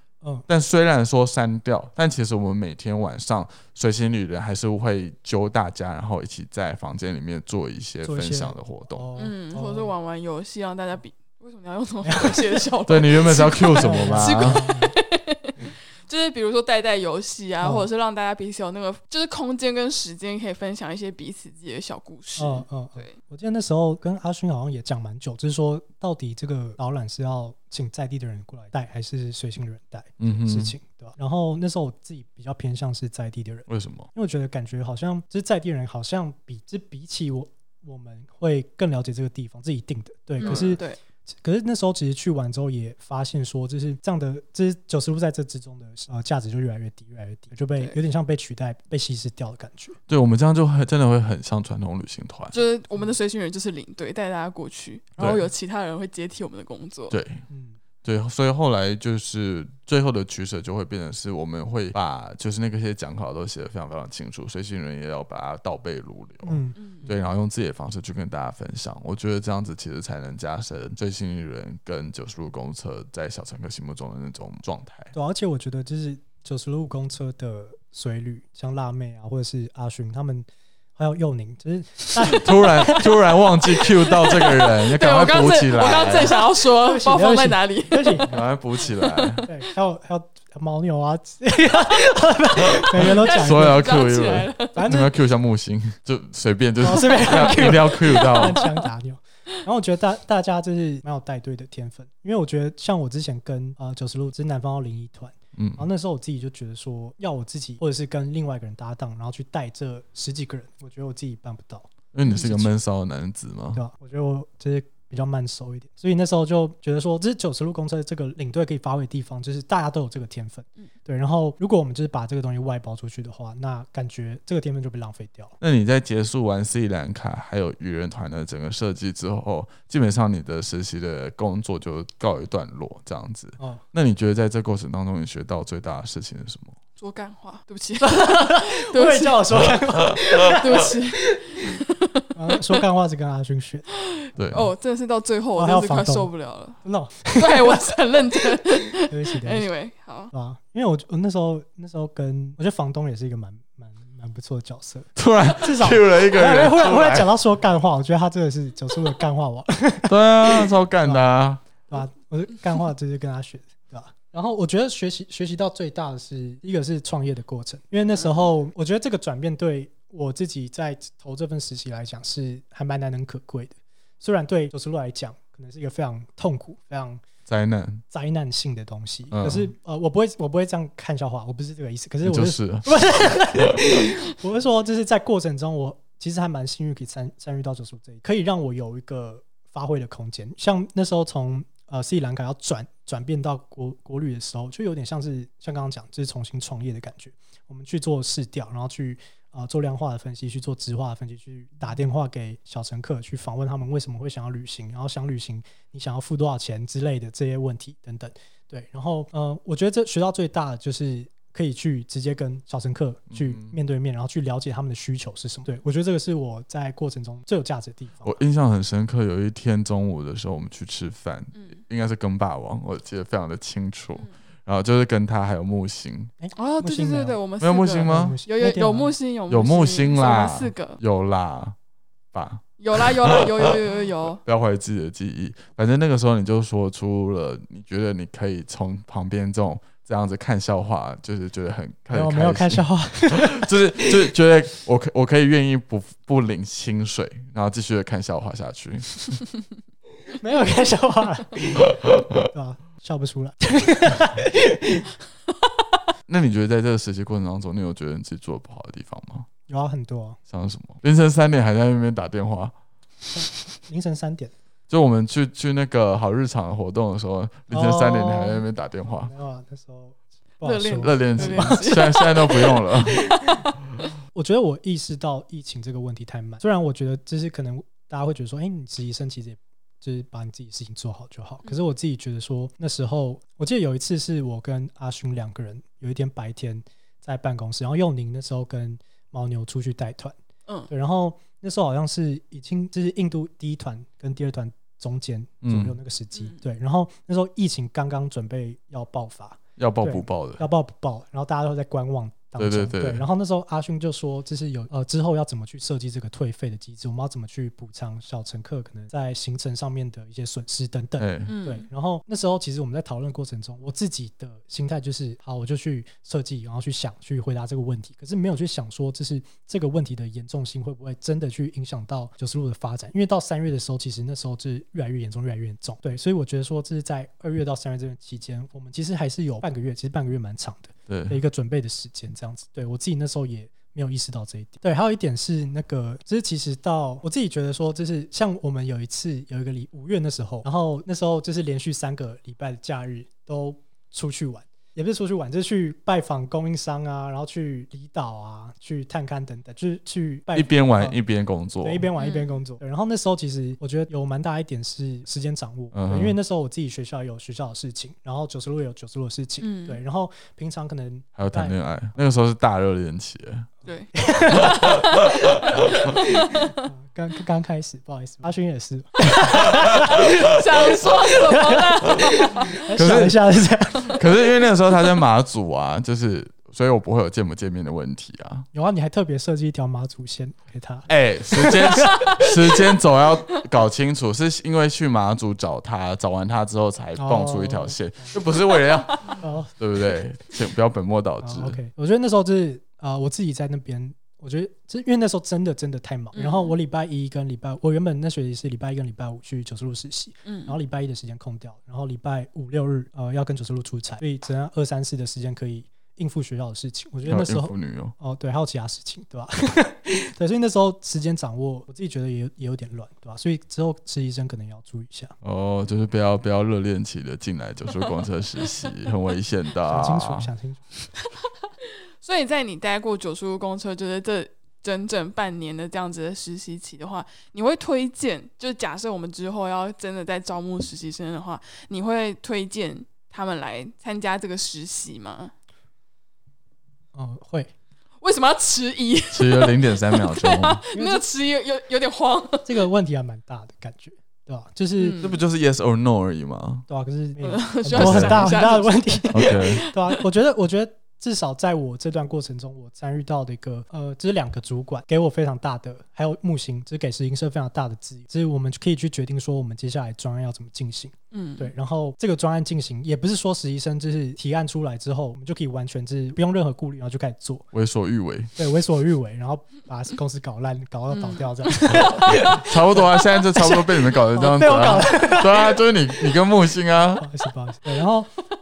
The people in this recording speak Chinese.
嗯但虽然说删掉，但其实我们每天晚上随行旅人还是会揪大家，然后一起在房间里面做一些做分一些享的活动。哦，嗯，或者是哦玩玩游戏，让大家比。为什么你要用这种和谐的笑容？ 对你原本是要 Q 什么 奇吗？ 就是比如说带带游戏啊，哦嗯或者是让大家彼此有那个，就是空间跟时间可以分享一些彼此自己的小故事。哦嗯嗯，嗯对，我记得那时候跟阿勋好像也讲蛮久，就是说到底这个导览是要请在地的人过来带，还是随行的人带嗯事哼，情，对吧？然后那时候我自己比较偏向是在地的人，为什么？因为我觉得感觉好像就是在地人好像比这比起我我们会更了解这个地方，这一定的对。嗯可是对，可是那时候其实去完之后也发现说，就是这样的，就是九十路在这之中的呃价值就越来越低，越来越低，就被对有点像被取代、被稀释掉的感觉。对我们这样就很真的会很像传统旅行团。就是我们的随行人就是领队带大家过去，然后有其他人会接替我们的工作。对，嗯，对，所以后来就是最后的取舍就会变成是，我们会把就是那个些讲稿都写得非常非常清楚，随行人也要把它倒背如流。嗯，嗯，对，然后用自己的方式去跟大家分享，我觉得这样子其实才能加深最新一人跟九十路公车在小乘客心目中的那种状态。对啊、而且我觉得就是九十路公车的随旅，像辣妹啊，或者是阿勋他们，还有佑宁，就是突然突然忘记 cue 到这个人，要 对赶我快刚补正起我刚正来，想 要说，对不起包对放不在起哪里？对不起，赶快补起 来，对，还有还有牦牛啊， 每个人都讲一所有要遍，这样 cue 一起来轮 了，，反你正们要 cue 一下木星，就随便就是哦随便一定要 cue 到乱。枪打鸟。然后我觉得大大家就是蛮有带队的天分，因为我觉得像我之前跟呃九十路之南方幺零一团，嗯然后那时候我自己就觉得说，要我自己或者是跟另外一个人搭档，然后去带这十几个人，我觉得我自己办不到。因为你是一个闷骚的男子嘛对。吧？我觉得我就是比较慢熟一点，所以那时候就觉得说，这九十路公车这个领队可以发挥的地方，就是大家都有这个天分，嗯对。然后如果我们就是把这个东西外包出去的话，那感觉这个天分就被浪费掉了。那你在结束完斯里兰卡还有愚人团的整个设计之后，基本上你的实习的工作就告一段落，这样子。哦，那你觉得在这过程当中，你学到最大的事情是什么？说干话，对不起，不对不会起，叫我说干话， 对不起。啊说干话是跟阿勋学的，对，啊哦，真的是到最后，我哦还真有的是快房东受不了了。 no，对，我是很认 真。对不起，对不起， Anyway，好，对啊，因为我我那时候那时候跟我觉得房东也是一个蛮蛮蛮不错的角色，突然 至少。 Q 了一个忽然人出忽然忽然来，讲到说干话，我觉得他真的是九十路的干话王。对啊，超干的啊！对吧、我是干话就是跟他学的，对吧、然后我觉得学习学习到最大的是一个是创业的过程，因为那时候我觉得这个转变对我自己在投这份实习来讲是还蛮难能可贵的。虽然对九十路来讲可能是一个非常痛苦、非常灾难，灾难性的东西，嗯可是呃，我不会我不会这样看笑话，我不是这个意思。可是你我就是是了我是说，就是在过程中，我其实还蛮幸运，可以参参与到九十五这一，可以让我有一个发挥的空间。像那时候从呃斯里兰卡要转转变到国国旅的时候，就有点像是像刚刚讲，就是重新创业的感觉。我们去做试调，然后去呃做量化的分析，去做质化的分析，去打电话给小乘客，去访问他们为什么会想要旅行，然后想旅行你想要付多少钱之类的这些问题等等。对，然后呃，我觉得这学到最大的就是可以去直接跟小乘客去嗯面对面，然后去了解他们的需求是什么。对我觉得这个是我在过程中最有价值的地方我。印象很深刻，有一天中午的时候，我们去吃饭，嗯，应该是跟霸王，我记得非常的清楚嗯。然后就是跟他还有木星，哦，对对对对，我们没有四木个星吗有有有木星星，有有木星是啦我们四个有啦吧？有啦有啦有有有有有，不要怀疑自己的记忆。反正那个时候你就说出了，你觉得你可以从旁边这种这样子看笑话，就是觉得很没很有没有开看心笑话， 就是就是觉得我可我可以愿意不不领薪水，然后继续的看笑话下去。 没有看笑话， 对吧、笑不出来。那你觉得在这个实习过程当中，你有觉得你自己做的不好的地方吗？有啊，很多啊、像是什么凌晨三点还在那边打电话，凌晨三点，就我们去去那个好日常的活动的时候，凌晨三点你还在那边打电话，没有啊，那时候不好热恋说。热恋期热恋，期现在现在都不用 了。我觉得我意识到疫情这个问题太慢，虽然我觉得就是可能大家会觉得说，哎、你实习生其实也就是把你自己事情做好就嗯好。可是我自己觉得说，那时候我记得有一次是我跟阿勋两个人有一天白天在办公室，然后佑宁那时候跟牦牛出去带团，嗯对，然后那时候好像是已经就是印度第一团跟第二团中间左右那个时机，嗯对，然后那时候疫情刚刚准备要爆发，要报不报的？要报不报，然后大家都在观望当中。对对对然后那时候阿勋就说，就是有呃之后要怎么去设计这个退费的机制，我们要怎么去补偿小乘客可能在行程上面的一些损失等等。哎， 嗯对，然后那时候其实我们在讨论过程中，我自己的心态就是，好，我就去设计，然后去想去回答这个问题，可是没有去想说，就是这个问题的严重性会不会真的去影响到九十路的发展？因为到三月的时候，其实那时候是越来越严重，越来越严重。对，所以我觉得说，这是在二月到三月这段期间，我们其实还是有半个月，其实半个月蛮长的。的对，一个准备的时间，这样子。对我自己那时候也没有意识到这一点。对，还有一点是那个，就是其实到我自己觉得说，就是像我们有一次有一个礼五月那时候，然后那时候就是连续三个礼拜的假日都出去玩。也不是出去玩，就是去拜访供应商啊，然后去离岛啊，去探勘等等，就是去拜一边玩嗯一边工作对，，一边玩一边嗯工作、对然后那时候其实我觉得有蛮大一点是时间掌握、嗯对因为那时候我自己学校有学校的事情，然后九十路有九十路的事情、嗯对。然后平常可能还有谈恋爱。那个时候是大热恋 期，哎对，嗯刚刚刚开始，不好意思，阿勋也是，想说什么呢？是哎想一下是这样。 可是因为那个时候他在马祖啊，就是所以我不会有见不见面的问题啊。有啊，你还特别设计一条马祖线 给他，哎、时 间时间走要搞清楚，是因为去马祖找他，找完他之后才蹦出一条线，就不是为了要，哦，对不对？请不要本末倒置好。，OK。我觉哦得那时候就是啊、呃我自己在那边，我觉得这因为那时候真的真的太忙。嗯然后我礼拜一跟礼拜，我原本那学期是礼拜一跟礼拜五去九十路实习， 嗯然后礼拜一的时间空掉，然后礼拜五六日呃要跟九十路出差，所以只剩下二三四的时间可以。应付学校的事情。我还觉得有那时啊应候付女友，哦，对，还有其他事情，对吧？ 对，所以那时候时间掌握，我自己觉得也有也有点乱，对吧？所以之后实习生可能也要注意一下，哦，就是不要不要热恋期的进来九叔公车实 习，很危险的、想啊。清楚，想清楚。所以在你待过九叔公车，就是这整整半年的这样子的实习期的话，你会推荐，就假设我们之后要真的在招募实习生的话，你会推荐他们来参加这个实习吗？嗯， 会，为什么要迟疑？只有零点三秒钟，因为那个迟疑有有有点慌。这个问题还蛮大的感觉，对吧？就是、 这嗯不就是 yes or no 而已吗对啊，可是嗯 很 需要多很想大一很下大是的不问题， ？OK，对啊，我觉得，我觉得至少在我这段过程中，我参与到的一个呃，这是两个主管给我非常大的，还有木星，这给实习社非常大的资源，就是我们可以去决定说我们接下来专案要怎么进行。嗯，对，，然后这个专案进行也不是说实习生就是提案出来之后，我们就可以完全是不用任何顾虑，然后就开始做，为所欲为，对，为所欲为，然后把公司搞烂，搞到倒掉这样。差不多啊，现在就差不多 被你们搞成这样子、 被我搞啊，对啊，就是你你跟木星啊不，好意思，不好意思。对，然后